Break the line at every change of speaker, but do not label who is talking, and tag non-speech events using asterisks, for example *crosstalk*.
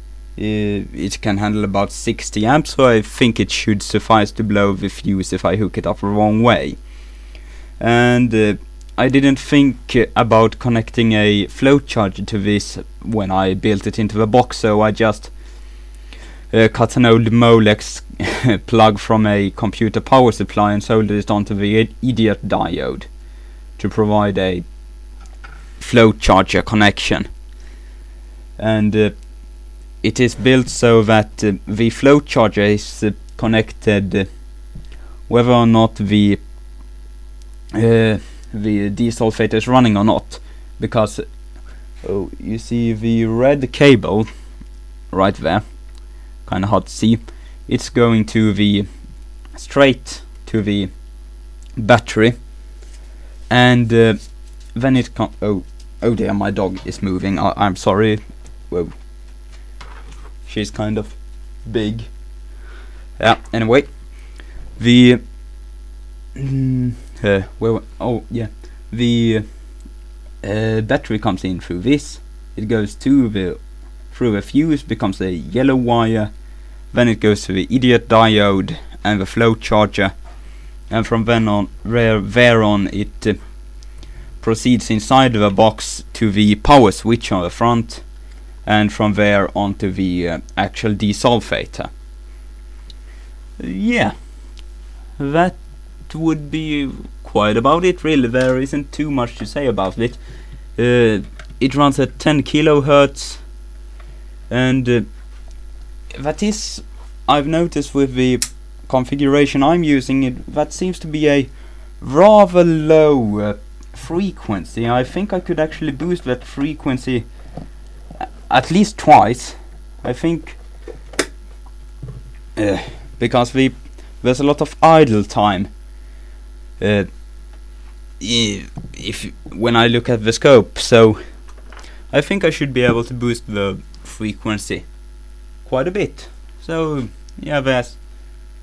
Uh, it can handle about 60 amps, so I think it should suffice to blow the fuse if I hook it up the wrong way. And uh, I didn't think about connecting a float charger to this when I built it into the box, so I just uh, cut an old Molex *laughs* plug from a computer power supply and soldered it onto the idiot diode to provide a float charger connection. And uh, it is built so that uh, the float charger is uh, connected uh, whether or not the uh, the desulfator is running or not. Because oh you see the red cable right there kind of hard to see. It's going to the straight to the battery. And uh, then it can oh oh dear my dog is moving I I'm sorry whoa she's kind of big. Yeah, anyway. The mm, uh, where oh yeah. The uh, battery comes in through this. It goes to the through a fuse, becomes a yellow wire. Then it goes to the idiot diode and the float charger. And from then on, there, there on, it uh, proceeds inside the box to the power switch on the front and from there onto the uh, actual desulfator. Yeah, that would be quite about it really, there isn't too much to say about it. Uh, it runs at 10 kilohertz and uh, that is, I've noticed with the configuration I'm using it, that seems to be a rather low uh, frequency. I think I could actually boost that frequency at least twice. I think uh, because we there's a lot of idle time. Uh, if when I look at the scope, so I think I should be able to boost the frequency quite a bit. So yeah, there's